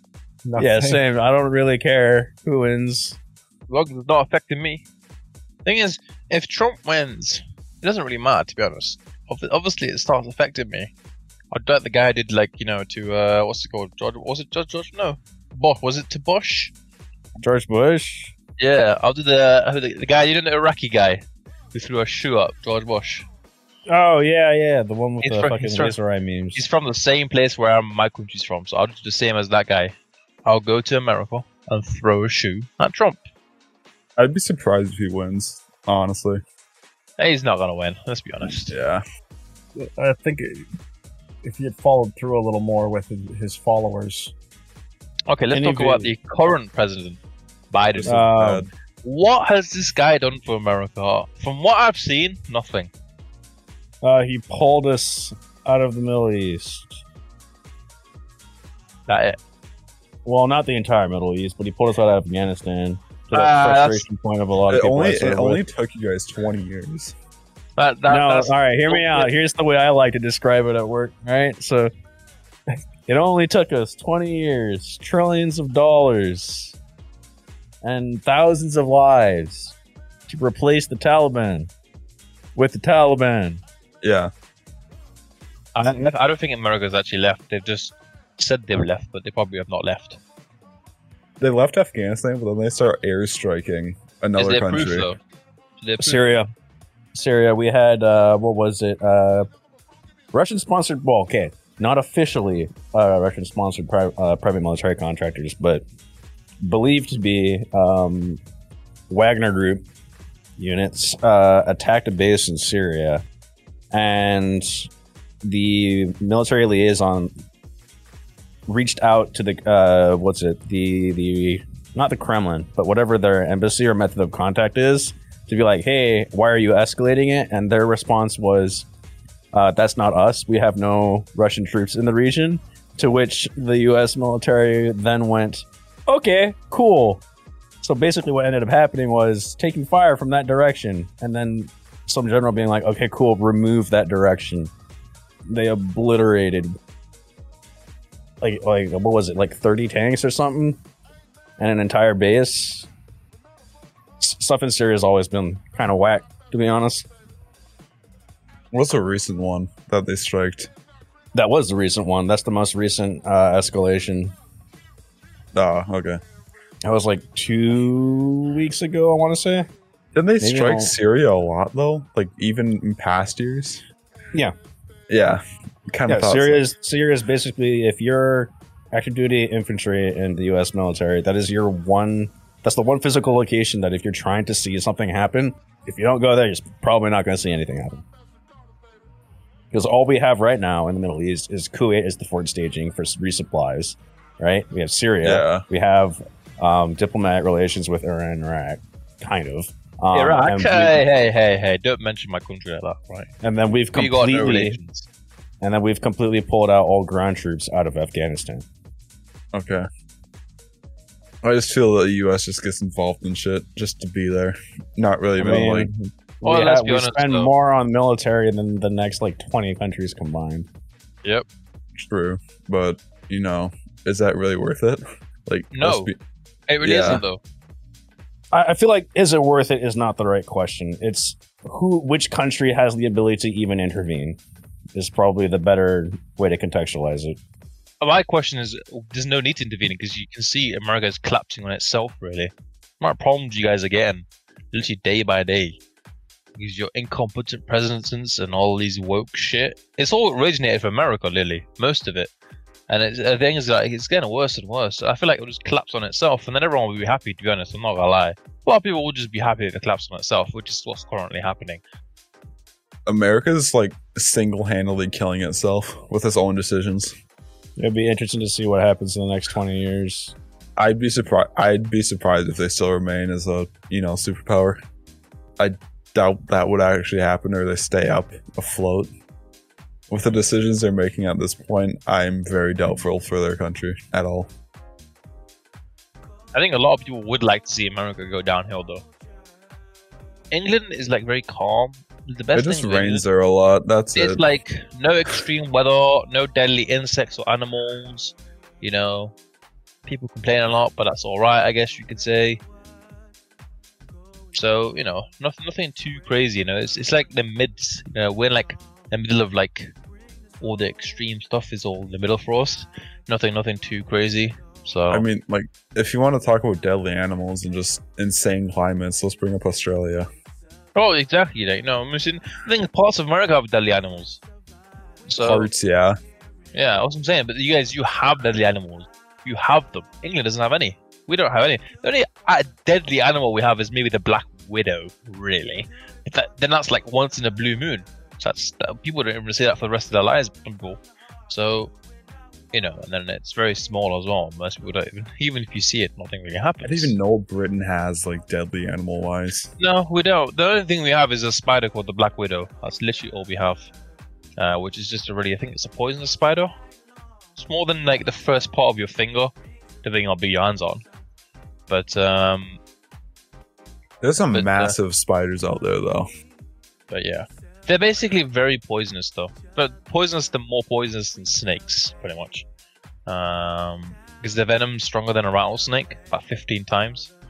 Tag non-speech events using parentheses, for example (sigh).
Nothing. Yeah, same. I don't really care who wins. As long as it's not affecting me. Thing is, if Trump wins, it doesn't really matter, to be honest. Obviously, it starts affecting me. I doubt the guy did like you know to uh what's it called? George was it George George? No, Bosch. Was it to Bush? George Bush. Yeah, I'll do the the, the guy. You know the Iraqi guy who threw a shoe up, George Bush. Oh yeah, yeah, the one with He's the from- fucking he's from- laser eye memes. He's from the same place where my country's from, so I'll do the same as that guy. I'll go to America and throw a shoe at Trump. I'd be surprised if he wins. Honestly, he's not gonna win. Let's be honest. yeah. I think if he had followed through a little more with his, his followers, Okay, let's talk about the current president, Biden. Bad. Um, what has this guy done for America? From what I've seen, nothing. Uh, he pulled us out of the Middle East. That it. Well, not the entire Middle East, but he pulled us out of Afghanistan. To the Ah, that's- frustration point of a lot of It people. only it served only with. took you guys 20 years. That, that, no, that's, all right, hear me out. Here's the way I like to describe it at work. All right, so (laughs) it only took us 20 years, trillions of dollars, and thousands of lives to replace the Taliban with the Taliban. Yeah. I, I don't think America's actually left. They've just said they've left, but they probably have not left. They left Afghanistan, but then they start airstriking Is another there country. proof though? Is? Syria, Syria. We had uh, what was it? Uh, Russian sponsored. Well, okay, not officially uh, Russian sponsored pri- uh, private military contractors, but believed to be um, Wagner Group units uh, attacked a base in Syria, and the military liaison reached out to the uh, what's it the the not the Kremlin, but whatever their embassy or method of contact is, to be like, hey, why are you escalating it? And their response was, uh, that's not us. We have no Russian troops in the region. To which the U.S. military then went, okay, cool. So basically, what ended up happening was taking fire from that direction, and then some general being like, okay, cool, remove that direction. They obliterated, like, like what was it, like thirty tanks or something, and an entire base. S- Stuff in Syria has always been kind of whack, to be honest. What's the recent one that they striked? That was the recent one. That's the most recent uh, escalation. Ah, okay. That was like two weeks ago. I want to say. Didn't they Maybe strike I'll- Syria a lot though? Like even in past years? Yeah. Yeah. Kind Yeah, of thought Syria is Syria is basically if you're active duty infantry in the U.S. military, that is your one. That's the one physical location that if you're trying to see something happen, if you don't go there, you're probably not going to see anything happen. Because all we have right now in the Middle East is Kuwait is the forward staging for resupplies, right? We have Syria. Yeah. We have um, diplomatic relations with Iran and Iraq, kind of. Um, Iraq. and, we- Hey, hey, hey, hey! Don't mention my country like that, right? and then we've We got no completely relations. and then we've completely pulled out all ground troops out of Afghanistan. Okay. I just feel that the U.S. just gets involved in shit just to be there, not really I mean, like. Well, we, let's have- be we honest, spend though. more on military than the next like 20 countries combined. Yep. True, but you know, is that really worth it? Like, No. let's be- It really Yeah. isn't though. I, I feel like is it worth it is not the right question. It's who, which country has the ability to even intervene is probably the better way to contextualize it. My question is, there's no need to intervene because you can see America is collapsing on itself. Really, what problems you guys are getting, literally day by day, because your incompetent presidents and all these woke shit. It's all originated from America, Lily. Most of it, and it's, the thing is, like, it's getting worse and worse. I feel like it'll just collapse on itself, and then everyone will be happy. To be honest, I'm not gonna lie. A lot of people will just be happy if it collapses on itself, which is what's currently happening. America's like single-handedly killing itself with its own decisions. It'd be interesting to see what happens in the next 20 years. I'd be surprised. I'd be surprised if they still remain as a you know superpower. I doubt that would actually happen, or they stay up afloat. With the decisions they're making at this point, I'm very doubtful for their country at all. I think a lot of people would like to see America go downhill, though. England is like very calm. The best it just rains there a lot. That's It's it. like no extreme weather, no deadly insects or animals. You know, people complain a lot, but that's all right, I guess you could say. So you know, nothing, nothing too crazy. You know, it's it's like the mids. You know, we're like in the middle of like all the extreme stuff is all in the middle for us. Nothing, nothing too crazy. So I mean, like, if you want to talk about deadly animals and just insane climates, let's bring up Australia. oh, exactly. Like no, I'm saying, I think parts of America have deadly animals. So Parts, yeah. Yeah, that's what I'm saying. But you guys, you have deadly animals. You have them. England doesn't have any. We don't have any. The only uh, deadly animal we have is maybe the black widow, really. That, then that's like once in a blue moon. That's that, people don't even see that for the rest of their lives. People. So, you know, and then it's very small as well. Most people don't even. Even if you see it, nothing really happens. I didn't even know Britain has like deadly animal wise. No, we don't. The only thing we have is a spider called the Black Widow. That's literally all we have. Uh, which is just a really, I think it's a poisonous spider. It's more than like the first part of your finger, depending on how big your hands on. But um, There's some But, uh, massive spiders out there though. but yeah, they're basically very poisonous though. But poisonous, the more poisonous than snakes, pretty much. Um, because the venom's stronger than a rattlesnake, about 15 times.